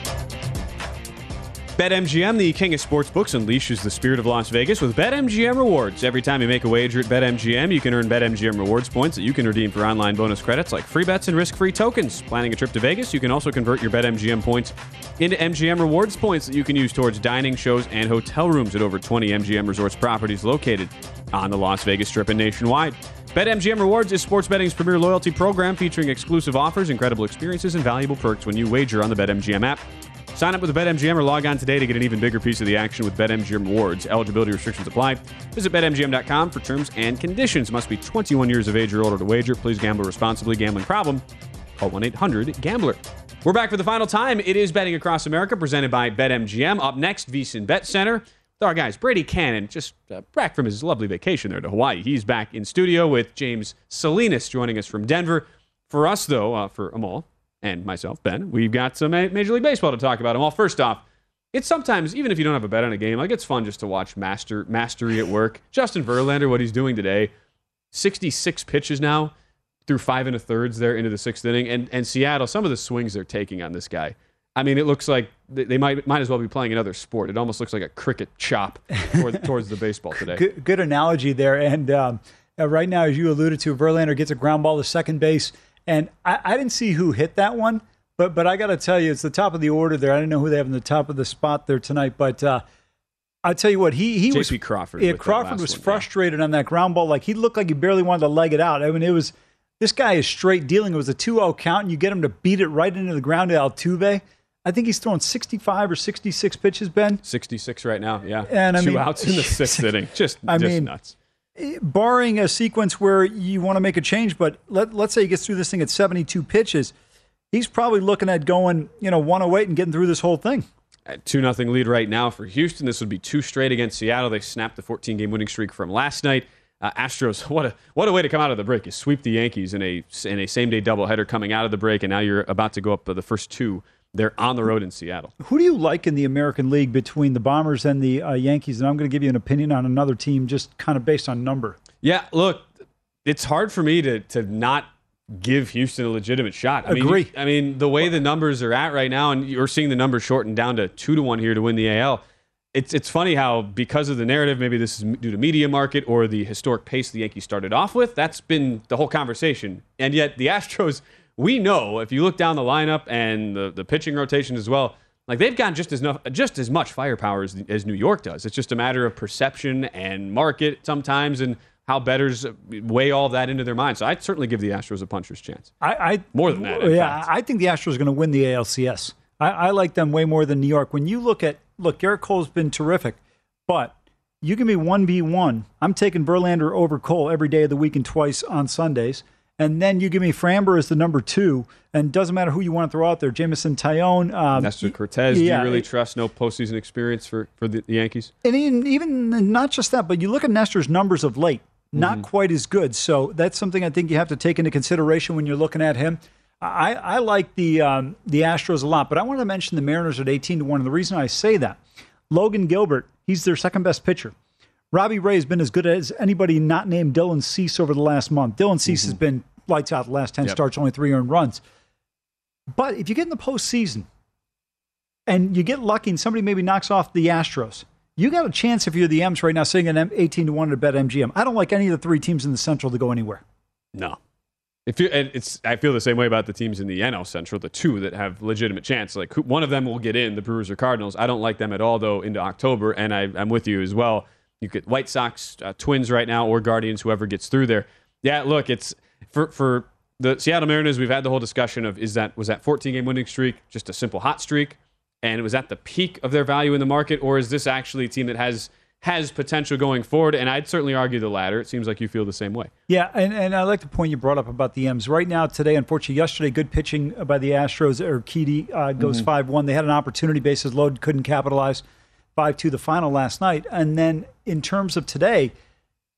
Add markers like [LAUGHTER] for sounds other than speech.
BetMGM, the king of sportsbooks, unleashes the spirit of Las Vegas with BetMGM rewards. Every time you make a wager at BetMGM, you can earn BetMGM rewards points that you can redeem for online bonus credits like free bets and risk free tokens. Planning a trip to Vegas, you can also convert your BetMGM points into MGM rewards points that you can use towards dining, shows, and hotel rooms at over 20 MGM resorts properties located on the Las Vegas Strip and nationwide. BetMGM Rewards is sports betting's premier loyalty program featuring exclusive offers, incredible experiences, and valuable perks when you wager on the BetMGM app. Sign up with BetMGM or log on today to get an even bigger piece of the action with BetMGM Rewards. Eligibility restrictions apply. Visit BetMGM.com for terms and conditions. Must be 21 years of age or older to wager. Please gamble responsibly. Gambling problem? Call 1 800 Gambler. We're back for the final time. It is Betting Across America presented by BetMGM. Up next, VSIN Bet Center. With our guys, Brady Kannon, just uh, back from his lovely vacation there to Hawaii. He's back in studio with James Salinas joining us from Denver. For us, though, uh, for Jamal and myself, Ben, we've got some Major League Baseball to talk about. Well, first off, it's sometimes, even if you don't have a bet on a game, like it's fun just to watch master mastery at work. [LAUGHS] Justin Verlander, what he's doing today, 66 pitches now through five and a thirds there into the sixth inning. And, and Seattle, some of the swings they're taking on this guy. I mean, it looks like they they might might as well be playing another sport. It almost looks like a cricket chop toward, [LAUGHS] towards the baseball today. Good, good analogy there. And um, uh, right now, as you alluded to, Verlander gets a ground ball to second base, and I, I didn't see who hit that one, but but I got to tell you, it's the top of the order there. I didn't know who they have in the top of the spot there tonight, but. Uh, I tell you what, he he was Crawford Yeah, Crawford was one, yeah. frustrated on that ground ball. Like he looked like he barely wanted to leg it out. I mean, it was this guy is straight dealing. It was a 2-0 count, and you get him to beat it right into the ground to Altuve. I think he's throwing 65 or 66 pitches, Ben. 66 right now, yeah. And I Two mean- outs in the [LAUGHS] sixth inning. Just, I just mean, nuts. Barring a sequence where you want to make a change, but let, let's say he gets through this thing at 72 pitches, he's probably looking at going, you know, 108 and getting through this whole thing. At 2 nothing lead right now for Houston. This would be two straight against Seattle. They snapped the 14 game winning streak from last night. Uh, Astros, [LAUGHS] what a what a way to come out of the break! is sweep the Yankees in a in a same day doubleheader coming out of the break, and now you're about to go up the first two. They're on the road in Seattle. Who do you like in the American League between the Bombers and the uh, Yankees? And I'm going to give you an opinion on another team just kind of based on number. Yeah, look, it's hard for me to to not give Houston a legitimate shot. I mean, Agree. you- I mean, the way the numbers are at right now, and you're seeing the numbers shortened down to two to one here to win the AL. It's it's funny how because of the narrative, maybe this is due to media market or the historic pace the Yankees started off with. That's been the whole conversation, and yet the Astros. We know if you look down the lineup and the, the pitching rotation as well, like they've got just as enough, just as much firepower as, as New York does. It's just a matter of perception and market sometimes, and how bettors weigh all that into their mind. So I'd certainly give the Astros a puncher's chance. I, I More than that, yeah, fact. I think the Astros are going to win the ALCS. I, I like them way more than New York. When you look at look, Gerrit Cole's been terrific, but you give me one v one. I'm taking Verlander over Cole every day of the week and twice on Sundays. And then you give me Framber as the number two, and doesn't matter who you want to throw out there. Jameson Taillon, um, Nestor Cortes, do you really trust no postseason experience for, for the, the Yankees? and even, even not just that, but you look at Nestor's numbers of late, not quite as good. So that's something I think you have to take into consideration when you're looking at him. I, I like the um, the Astros a lot, but I want to mention the Mariners at 18 to one. And the reason I say that, Logan Gilbert, he's their second best pitcher. Robbie Ray has been as good as anybody not named Dylan Cease over the last month. Dylan Cease mm-hmm. has been lights out the last 10 Yep. starts, only three earned runs. But if you get in the postseason and you get lucky and somebody maybe knocks off the Astros, you got a chance if you're the M's right now sitting at M- 18 to 1 to bet MGM. I don't like any of the three teams in the Central to go anywhere. No. If you, and it's, I feel the same way about the teams in the NL Central, the two that have legitimate chance. Like one of them will get in, the Brewers or Cardinals. I don't like them at all though into October, and I, I'm with you as well. You get White Sox, uh, Twins right now, or Guardians, whoever gets through there. Yeah, look, it's for for the Seattle Mariners. We've had the whole discussion of is that was that 14 game winning streak just a simple hot streak, and it was at the peak of their value in the market, or is this actually a team that has has potential going forward? And I'd certainly argue the latter. It seems like you feel the same way. Yeah, and, and I like the point you brought up about the M's. Right now, today, unfortunately, yesterday, good pitching by the Astros. Urquidy uh, goes Mhm. 5 1. They had an opportunity, bases loaded, couldn't capitalize. 5 2 the final last night. And then in terms of today,